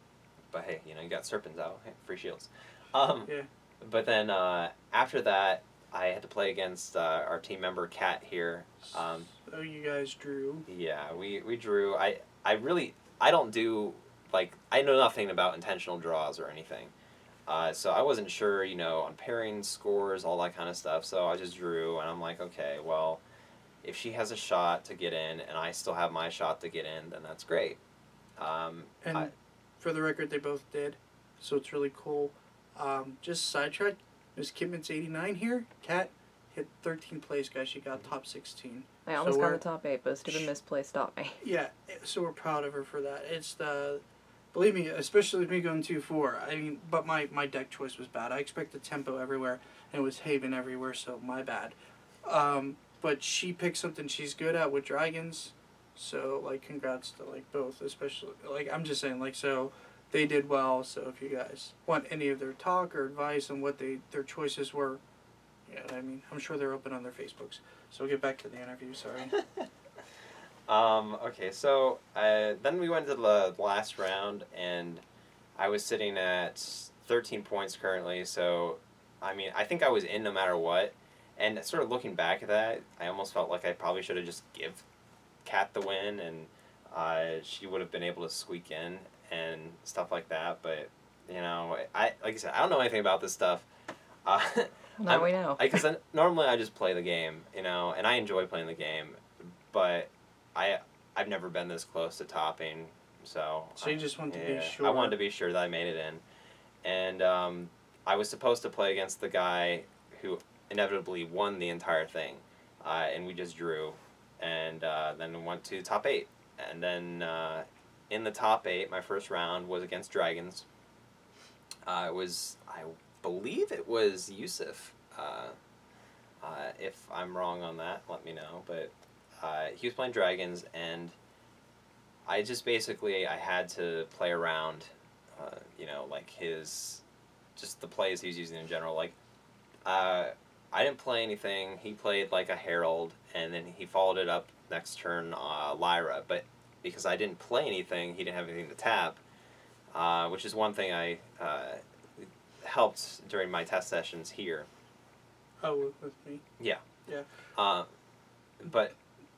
But hey, you know, you got serpents out, hey, free shields. Um, Yeah. But then uh, after that, I had to play against uh, our team member Cat here. Um, so you guys drew. yeah, we, we drew. I I really I don't do like I know nothing about intentional draws or anything. Uh, so I wasn't sure, you know, on pairing scores, all that kind of stuff. So I just drew, and I'm like, okay, well, if she has a shot to get in, and I still have my shot to get in, then that's great. Um, And I- for the record, they both did, so it's really cool. Um, just sidetrack, Miss Kitmitz 89 here. Kat hit 13 place, guys. She got top 16. I almost So got the top eight, but a stupid Shh. misplay stopped me. Yeah, so we're proud of her for that. It's the, believe me, especially with me going two four. I mean, but my my deck choice was bad. I expected tempo everywhere, and it was Haven everywhere. So my bad. Um, but she picked something she's good at with dragons, so like congrats to like both, especially like I'm just saying like so. They did well, so if you guys want any of their talk or advice on what they their choices were, yeah, I mean I'm sure they're open on their Facebooks. So we'll get back to the interview. Sorry. Um, okay, so uh, then we went to the last round, and I was sitting at 13 points currently. So, I mean, I think I was in no matter what. And sort of looking back at that, I almost felt like I probably should have just give Kat the win, and uh, she would have been able to squeak in and stuff like that. But you know, I like I said, I don't know anything about this stuff. Uh, Now I'm- we know. because normally I just play the game, you know, and I enjoy playing the game, but I I've never been this close to topping, so So you I- just want to yeah, be sure. I wanted to be sure that I made it in, and um, I was supposed to play against the guy who inevitably won the entire thing, uh, and we just drew, and uh, then went to top eight, and then uh, in the top eight, my first round was against dragons. Uh, it was I believe it was Yusuf. Uh, uh, if I'm wrong on that, let me know. But he was playing dragons, and I just basically I had to play around, you know, like his, just the plays he was using in general. Like, I didn't play anything. He played like a herald, and then he followed it up next turn, uh, Lyra. But because I didn't play anything, he didn't have anything to tap, uh, which is one thing I uh, helped during my test sessions here. Oh, with- me. Yeah. Yeah. Uh, but